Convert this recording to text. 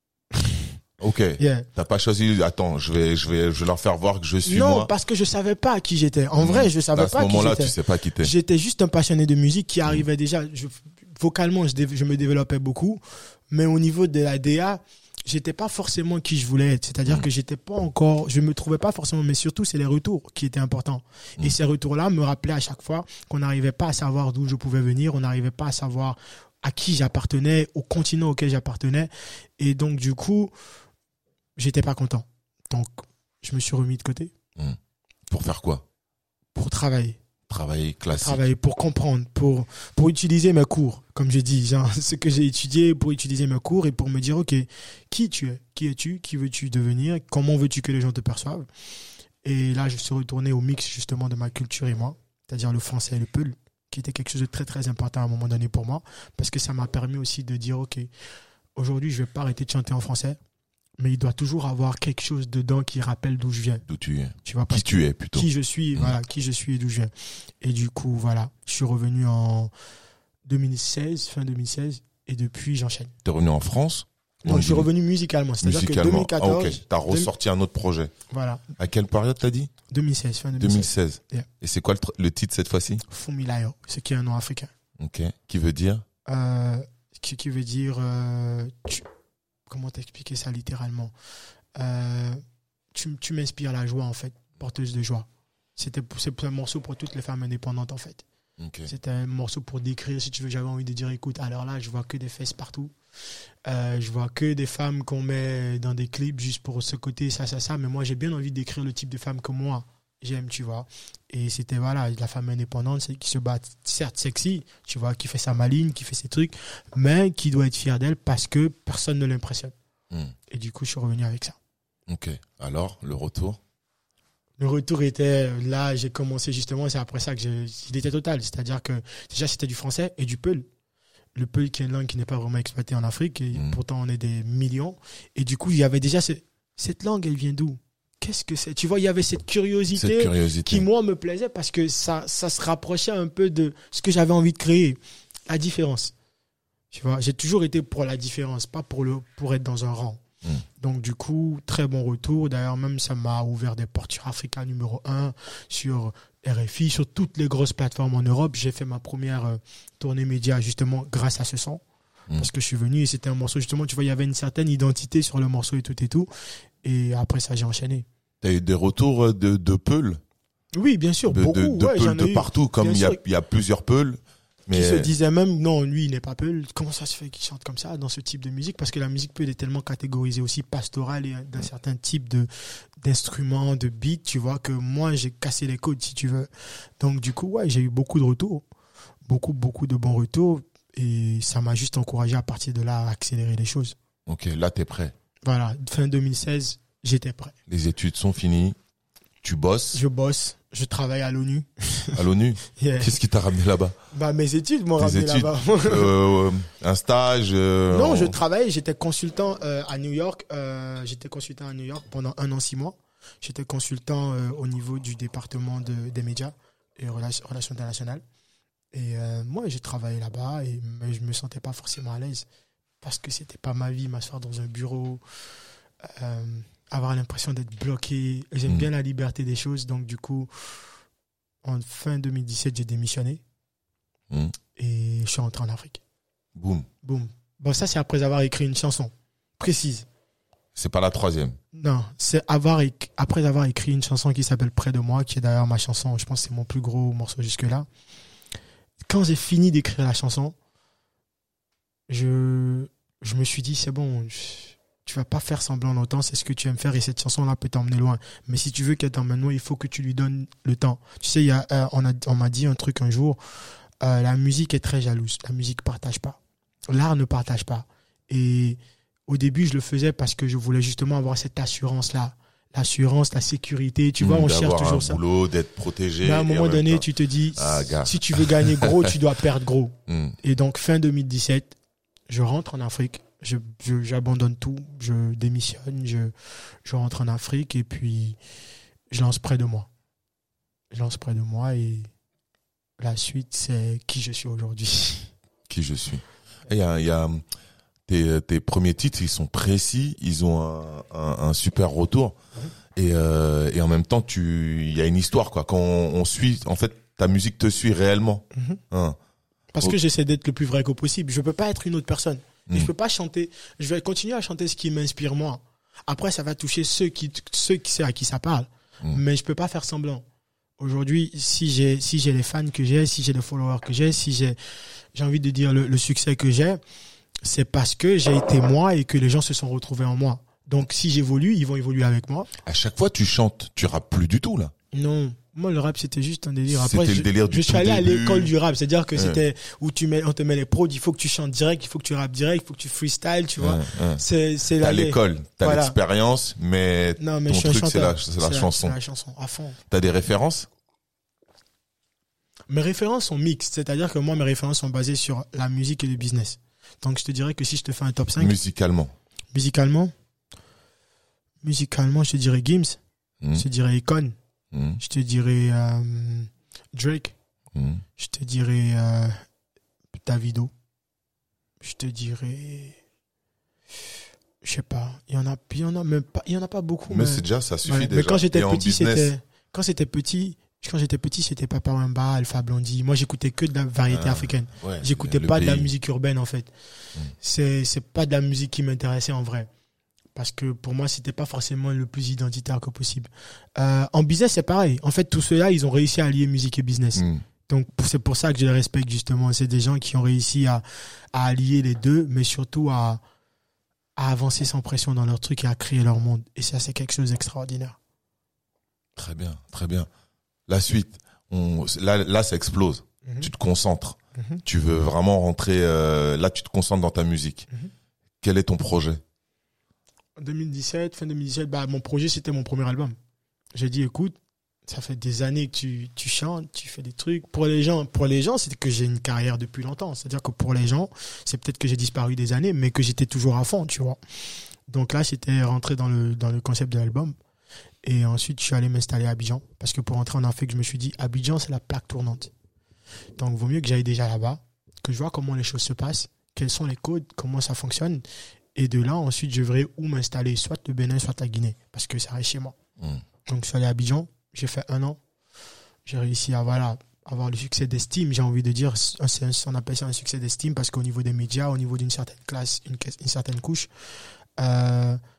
Ok. Yeah. T'as pas choisi. Attends, je vais, je vais, je vais leur faire voir que je suis Non, moi. parce que je savais pas qui j'étais. En vrai, je savais à ce pas qui moment-là, j'étais. tu sais pas qui t'es. J'étais juste un passionné de musique qui arrivait déjà. Je, vocalement, je, me développais beaucoup, mais au niveau de la DA, j'étais pas forcément qui je voulais être. C'est-à-dire Mm. que j'étais pas encore, je me trouvais pas forcément, mais surtout c'est les retours qui étaient importants. Et ces retours-là me rappelaient à chaque fois qu'on n'arrivait pas à savoir d'où je pouvais venir, on n'arrivait pas à savoir à qui j'appartenais, au continent auquel j'appartenais. Et donc du coup, j'étais pas content. Donc je me suis remis de côté Pour faire quoi? Pour travailler. Travailler classique. travailler pour comprendre, pour pour utiliser mes cours, comme j'ai dit, genre ce que j'ai étudié pour utiliser mes cours et pour me dire ok, qui tu es, qui es-tu, qui veux-tu devenir, comment veux-tu que les gens te perçoivent? Et là, je suis retourné au mix justement de ma culture et moi, c'est-à-dire le français et le peul, qui était quelque chose de très très important à un moment donné pour moi, parce que ça m'a permis aussi de dire ok, aujourd'hui je vais pas arrêter de chanter en français, mais il doit toujours avoir quelque chose dedans qui rappelle d'où je viens, D'où tu es. tu vois, parce Qui tu es plutôt. qui je suis, Mm. voilà, qui je suis et d'où je viens. Et du coup, voilà, je suis revenu en 2016, fin 2016, et depuis, j'enchaîne. T'es revenu en France? Oui, je suis revenu musicalement, c'est-à-dire que musicalement. 2014, ah ok. T'as ressorti un autre projet. voilà, À quelle période t'as dit? 2016, fin 2016, 2016. Yeah. Et c'est quoi le, tr- le titre cette fois-ci? Fumilayo, ce qui est un nom africain. Ok. Qui veut dire? Euh, ce qui veut dire, euh, tu- comment t'expliquer ça littéralement? Euh, Tu, tu m'inspires la joie, en fait, porteuse de joie. C'était c'est un morceau pour toutes les femmes indépendantes, en fait. Ok. C'était un morceau pour décrire, si tu veux, j'avais envie de dire, écoute, alors là, je vois que des fesses partout. Euh, je vois que des femmes qu'on met dans des clips juste pour ce côté, ça, ça, ça. Mais moi, j'ai bien envie d'écrire le type de femme que moi, j'aime, tu vois. Et c'était, voilà, la femme indépendante, qui se bat, certes sexy, tu vois, qui fait sa maline, qui fait ses trucs, mais qui doit être fière d'elle parce que personne ne l'impressionne. Hmm. Et du coup, je suis revenu avec ça. Ok. Alors, le retour? Le retour était là, j'ai commencé justement, c'est après ça que j'ai, il était total. C'est-à-dire que déjà c'était du français et du peul. Le peul qui est une langue qui n'est pas vraiment exploitée en Afrique et Mm. pourtant on est des millions. Et du coup, il y avait déjà ce- cette langue, elle vient d'où? Qu'est-ce que c'est? Tu vois, il y avait cette curiosité Cette curiosité. qui moi me plaisait parce que ça, ça se rapprochait un peu de ce que j'avais envie de créer, la différence. Tu vois, j'ai toujours été pour la différence, pas pour le pour être dans un rang. Mm. Donc du coup, très bon retour. D'ailleurs, même ça m'a ouvert des portes sur Africa numéro 1, sur RFI, sur toutes les grosses plateformes en Europe. J'ai fait ma première euh, tournée média justement grâce à ce son. Mm. Parce que je suis venu et c'était un morceau justement, tu vois, il y avait une certaine identité sur le morceau et tout et tout. Et après ça, j'ai enchaîné. T'as eu des retours euh, de, de Peul? Oui, bien sûr, De, beaucoup. de, de ouais, Peul de partout, comme il y a, y plusieurs Peuls. qui se Mais disaient même non lui il n'est pas Peul comment ça se fait qu'il chante comme ça dans ce type de musique? Parce que la musique Peul est tellement catégorisée aussi pastorale et d'un certain type de d'instruments de beats tu vois que moi j'ai cassé les codes si tu veux donc du coup ouais j'ai eu beaucoup de retours beaucoup beaucoup de bons retours et ça m'a juste encouragé à partir de là à accélérer les choses ok, là t'es prêt. Voilà fin 2016 j'étais prêt Les études sont finies. Tu bosses je bosse je travaille à l'ONU à l'ONU. Yeah. Qu'est-ce qui t'a ramené là-bas bah mes études m'ont ramené là-bas Euh, Un stage euh, Non, en- je travaille. J'étais consultant euh, à New York. Euh, j'étais consultant à New York pendant un an, six mois. J'étais consultant au niveau du département de, des médias et relations, relations internationales. Et moi, j'ai travaillé là-bas, et mais je me sentais pas forcément à l'aise parce que c'était pas ma vie, m'asseoir dans un bureau, euh, avoir l'impression d'être bloqué. J'aime Mm. bien la liberté des choses, donc du coup, en fin 2017, j'ai démissionné Mm. et je suis rentré en Afrique. Boum. Boum. Bon, ça, c'est après avoir écrit une chanson précise. C'est pas la troisième. Non, c'est avoir après avoir écrit une chanson qui s'appelle Près de moi, qui est d'ailleurs ma chanson, je pense que c'est mon plus gros morceau jusque-là. Quand j'ai fini d'écrire la chanson, je, je me suis dit, c'est bon, je- tu vas pas faire semblant longtemps, c'est ce que tu aimes faire et cette chanson-là peut t'emmener loin. Mais si tu veux qu'elle t'emmène loin, il faut que tu lui donnes le temps. Tu sais, il y a, euh, on a- on m'a dit un truc un jour, euh, la musique est très jalouse, la musique partage pas. L'art ne partage pas. Et au début, je le faisais parce que je voulais justement avoir cette assurance-là. L'assurance, la sécurité. Tu vois, on cherche toujours un ça. boulot, d'être protégé. Mais à un moment donné, temps- tu te dis, Ah, si tu veux gagner gros, tu dois perdre gros. Mm. Et donc, fin 2017, je rentre en Afrique. Je, je- j'abandonne tout. Je démissionne. Je, je rentre en Afrique et puis je lance près de moi. Je lance près de moi et la suite, c'est qui je suis aujourd'hui. qui je suis. Il y a, y a tes, tes premiers titres, ils sont précis, ils ont un, un, un super retour. Et, euh, et en même temps, tu, il y a une histoire quoi. Quand on, on suit, en fait, ta musique te suit réellement. Mhm. Hein. Parce que j'essaie d'être le plus vrai que possible. Je peux pas être une autre personne. Et Mm. je peux pas chanter. Je vais continuer à chanter ce qui m'inspire moi. Après, ça va toucher ceux qui, ceux qui, à qui ça parle. Mm. Mais je peux pas faire semblant. Aujourd'hui, si j'ai, si j'ai les fans que j'ai, si j'ai les followers que j'ai, si j'ai, j'ai envie de dire le, le succès que j'ai, c'est parce que j'ai été moi et que les gens se sont retrouvés en moi. Donc, si j'évolue, ils vont évoluer avec moi. À chaque fois, tu chantes, tu rappes plus du tout là. Non. Moi, le rap, c'était juste un délire. Après, C'était le je, délire du je suis allé à l'école du rap. C'est-à-dire que Ouais. c'était où tu mets, on te met les prods, il faut que tu chantes direct, il faut que tu rappes direct, il faut que tu freestyle, tu vois. Ouais, ouais. C'est, c'est T'as l'école, t'as Voilà. l'expérience, mais Non, mais ton je truc c'est la, c'est la chanson. C'est la chanson, à fond. T'as des références? Mes références sont mixtes. C'est-à-dire que moi, mes références sont basées sur la musique et le business. Donc, je te dirais que si je te fais un top 5, musicalement musicalement, musicalement, je te dirais Gims, Hmm, je te dirais Econ, hmm, je te dirais euh, Drake, hmm. je te dirais euh, Davido, je te dirais, je sais pas, il y en a, il y en a même pas, il y en a pas beaucoup. Mais c'est déjà, ça suffit Ouais, déjà. Mais quand j'étais petit, c'était quand c'était petit, quand j'étais petit, c'était Papa Wemba, Alpha Blondie. Moi, j'écoutais que de la variété Ah, africaine. ouais, J'écoutais pas de la musique urbaine en fait. Mm. C'est c'est pas de la musique qui m'intéressait en vrai. Parce que pour moi, c'était pas forcément le plus identitaire que possible. Euh, en business, c'est pareil. En fait, tous ceux-là, ils ont réussi à allier musique et business. Hmm. Donc, c'est pour ça que je les respecte justement. C'est des gens qui ont réussi à, à allier les deux, mais surtout à, à avancer sans pression dans leur truc et à créer leur monde. Et ça, c'est quelque chose d'extraordinaire. Très bien, très bien. La suite, on, là, là, ça explose. Mhm. Tu te concentres. Mhm. Tu veux vraiment rentrer. euh, là, tu te concentres dans ta musique. Mhm. Quel est ton projet? En 2017, fin 2017, bah, mon projet, c'était mon premier album. J'ai dit, écoute, ça fait des années que tu, tu chantes, tu fais des trucs. Pour les gens, pour les gens, c'est que j'ai une carrière depuis longtemps. C'est-à-dire que pour les gens, c'est peut-être que j'ai disparu des années, mais que j'étais toujours à fond, tu vois. Donc là, j'étais rentré dans le, dans le concept de l'album. Et ensuite, je suis allé m'installer à Abidjan. Parce que pour rentrer en Afrique, je me suis dit, Abidjan, c'est la plaque tournante. Donc, vaut mieux que j'aille déjà là-bas, que je vois comment les choses se passent, quels sont les codes, comment ça fonctionne. Et de là, ensuite, je verrai où m'installer, soit le Bénin, soit la Guinée, parce que ça reste chez moi. Hmm. Donc, je suis allé à Abidjan, j'ai fait un an. J'ai réussi à voilà, avoir le succès d'estime, j'ai envie de dire. On appelle ça un succès d'estime parce qu'au niveau des médias, au niveau d'une certaine classe, une certaine couche, euh,